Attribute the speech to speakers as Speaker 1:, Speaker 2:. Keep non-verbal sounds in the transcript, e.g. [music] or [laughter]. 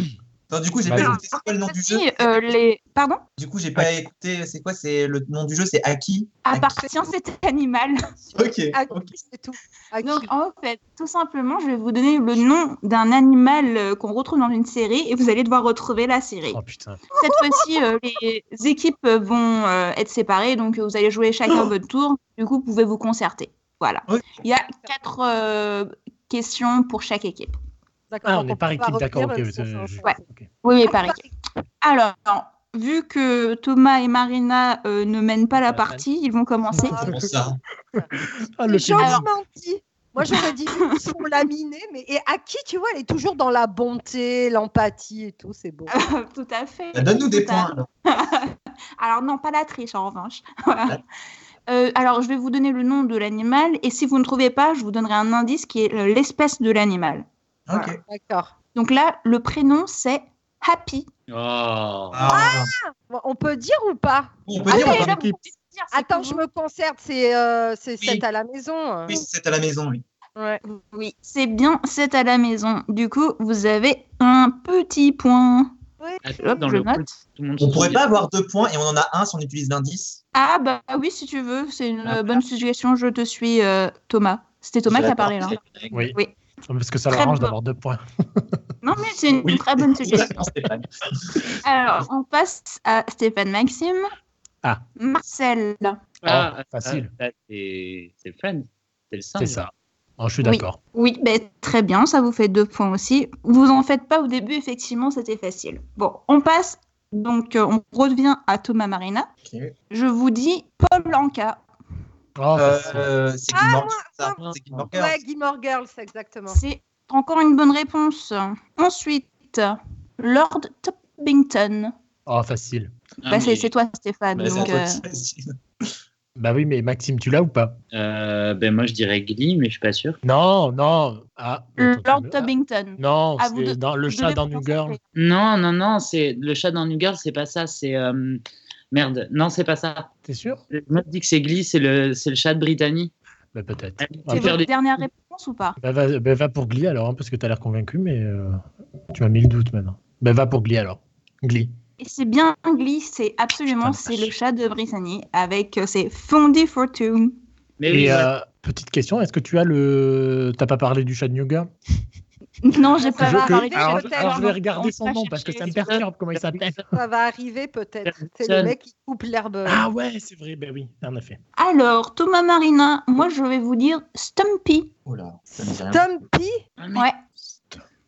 Speaker 1: Non, du coup, j'ai
Speaker 2: Bah,
Speaker 1: pas
Speaker 2: non.
Speaker 1: écouté c'est quoi le nom du jeu.
Speaker 3: Si, euh, les... Pardon
Speaker 1: Du coup, j'ai pas écouté. C'est quoi C'est le nom du jeu C'est à qui
Speaker 3: Ah,
Speaker 1: À qui
Speaker 3: Appartient cet animal
Speaker 1: Ok.
Speaker 4: À
Speaker 1: ok.
Speaker 4: qui, c'est tout. À
Speaker 3: Donc
Speaker 4: qui.
Speaker 3: en fait, tout simplement, je vais vous donner le nom d'un animal euh, qu'on retrouve dans une série et vous allez devoir retrouver la série.
Speaker 2: Oh putain.
Speaker 3: Cette fois-ci, euh, les équipes vont euh, être séparées, donc euh, vous allez jouer
Speaker 1: Oh.
Speaker 3: chacun votre tour. Du coup, vous pouvez vous concerter. Voilà.
Speaker 1: Ok.
Speaker 3: Il y a quatre euh, questions pour chaque équipe.
Speaker 4: D'accord,
Speaker 2: Ah, on
Speaker 4: donc
Speaker 2: n'est pas
Speaker 4: peut
Speaker 2: équipe, d'accord,
Speaker 4: revenir,
Speaker 2: ok.
Speaker 4: même si on
Speaker 2: euh,
Speaker 4: s'en
Speaker 2: je-
Speaker 4: fout.
Speaker 3: Ouais.
Speaker 2: ok.
Speaker 3: Oui, oui, pareil. Alors, vu que Thomas et Marina euh, ne mènent pas la partie, ils vont commencer.
Speaker 4: Ah,
Speaker 1: Comment ça
Speaker 2: Ah,
Speaker 4: Les
Speaker 2: le
Speaker 4: gens
Speaker 2: film.
Speaker 3: Alors-
Speaker 4: menti. Moi, j'aurais dit sont laminés, mais et à qui, tu vois, elle est toujours dans la bonté, l'empathie et
Speaker 2: [laughs]
Speaker 4: tout, c'est beau.
Speaker 3: [laughs] Tout à fait.
Speaker 1: Bah, Donne-nous des
Speaker 3: Tout à
Speaker 1: points. alors.
Speaker 3: Alors non, pas la triche en revanche. [laughs] Voilà. Euh, alors je vais vous donner le nom de l'animal et si vous ne trouvez pas, je vous donnerai un indice qui est euh, l'espèce de l'animal.
Speaker 1: Ok.
Speaker 4: D'accord.
Speaker 3: Donc là, le prénom c'est Happy.
Speaker 5: Oh.
Speaker 1: Ah.
Speaker 4: Bon, On peut dire ou pas
Speaker 1: On peut dire.
Speaker 3: Allez,
Speaker 1: on va-
Speaker 3: là, vous pouvez dire, c'est
Speaker 4: Attends,
Speaker 3: que
Speaker 4: je
Speaker 3: vous-
Speaker 4: me concerte, c'est euh, c'est
Speaker 1: Oui.
Speaker 4: cette à la maison.
Speaker 1: Oui, c'est à la maison. Oui.
Speaker 4: Ouais.
Speaker 3: Oui, c'est bien, c'est à la maison. Du coup, vous avez un petit point.
Speaker 5: Attends,
Speaker 3: Hop,
Speaker 5: dans
Speaker 3: je
Speaker 5: le
Speaker 3: note.
Speaker 5: pool, tout le monde
Speaker 1: On
Speaker 5: se
Speaker 1: pourrait
Speaker 5: souvient.
Speaker 1: pas avoir deux points et on en a un si on utilise l'indice.
Speaker 3: Ah bah oui, si tu veux, c'est une
Speaker 5: Ah.
Speaker 3: euh, bonne suggestion. Je te suis, euh, Thomas. C'était Thomas qui a parlé là.
Speaker 2: Oui.
Speaker 3: Oui.
Speaker 2: Parce que ça
Speaker 3: Très
Speaker 2: leur arrange
Speaker 3: bon.
Speaker 2: d'avoir deux points.
Speaker 3: Non mais c'est une
Speaker 1: Oui.
Speaker 3: très bonne suggestion.
Speaker 1: [laughs] Exactement, Stéphane.
Speaker 3: Alors, on passe à Stéphane Maxime.
Speaker 2: Ah.
Speaker 3: Marcel.
Speaker 5: Ah,
Speaker 2: Ah, facile.
Speaker 5: ah, ah, c'est c'est le fan. C'est le singe.
Speaker 2: C'est ça. Oh, je suis
Speaker 3: Ah, Oui.
Speaker 2: d'accord.
Speaker 3: Oui, ben, très bien, ça vous fait deux points aussi. Vous en faites pas au début, effectivement, c'était facile. Bon, on passe, donc euh, on revient à Thomas Marina.
Speaker 1: Ok.
Speaker 3: Je vous dis Paul Anka.
Speaker 2: Oh, facile.
Speaker 1: Euh, c'est Guy Morgan,
Speaker 3: Ah,
Speaker 1: ça.
Speaker 5: moi,
Speaker 1: C'est Guy
Speaker 5: moi.
Speaker 1: Morgan.
Speaker 4: Ouais, Gilmore Girls, exactement.
Speaker 3: C'est encore une bonne réponse. Ensuite, Lord Topington.
Speaker 2: Oh, facile.
Speaker 5: Ah,
Speaker 3: Bah, c'est
Speaker 5: mais,
Speaker 3: c'est toi, Stéphane.
Speaker 1: Mais c'est
Speaker 3: donc,
Speaker 1: un peu
Speaker 3: euh,
Speaker 1: facile.
Speaker 2: Bah oui, mais Maxime, tu l'as ou pas
Speaker 5: euh, ben moi je dirais Glee, mais je suis pas sûr.
Speaker 2: Non, non. Ah, attends,
Speaker 3: Lord
Speaker 2: tu me-
Speaker 3: Tobington.
Speaker 2: Non,
Speaker 3: Ah, vous
Speaker 2: c'est
Speaker 3: deux-
Speaker 2: dans le
Speaker 3: Vous
Speaker 2: chat
Speaker 3: devez
Speaker 2: dans
Speaker 3: vous
Speaker 2: New Girl.
Speaker 3: concentrer.
Speaker 5: Non, non, non, c'est le chat dans New Girl, c'est pas ça, c'est euh, merde. Non, c'est pas ça.
Speaker 2: T'es sûr
Speaker 5: Je me dis que c'est Glee, c'est le c'est le chat de Brittany.
Speaker 2: Bah peut-être.
Speaker 5: Elle
Speaker 2: Ah,
Speaker 3: C'est
Speaker 5: faire
Speaker 3: votre
Speaker 5: des-
Speaker 3: dernière réponse ou pas
Speaker 2: Bah, va, bah, va pour Glee alors, hein, parce que t'as l'air convaincu, mais euh, tu m'as mis le doute maintenant. Bah va pour Glee alors. Glee.
Speaker 3: Et c'est bien Glee, c'est absolument,
Speaker 2: Putain,
Speaker 3: c'est
Speaker 2: vache.
Speaker 3: le chat de Brittany avec euh, ses Fondy Fortune. [laughs]
Speaker 5: Mais oui,
Speaker 2: Et
Speaker 5: voilà.
Speaker 2: euh, petite question, est-ce que tu as le. T'as pas parlé du chat de New Girl
Speaker 3: Non, j'ai pas
Speaker 2: Je-
Speaker 3: la
Speaker 2: que-
Speaker 3: parité,
Speaker 2: alors,
Speaker 3: j'ai le
Speaker 2: je- alors, je vais
Speaker 3: talent.
Speaker 5: On va
Speaker 2: regarder son nom
Speaker 5: chercher
Speaker 2: parce que ça
Speaker 5: les
Speaker 2: me
Speaker 5: épisodes.
Speaker 2: perturbe comment il s'appelle.
Speaker 4: Ça va arriver peut-être. C'est le
Speaker 5: Personne.
Speaker 4: mec qui coupe l'herbe.
Speaker 2: Ah ouais, c'est vrai, ben oui, en effet.
Speaker 3: Alors, Thomas Marina, moi je vais vous dire Stumpy.
Speaker 1: [laughs] Oh là, ça me dit rien.
Speaker 4: Stumpy
Speaker 5: Ah,
Speaker 3: Ouais.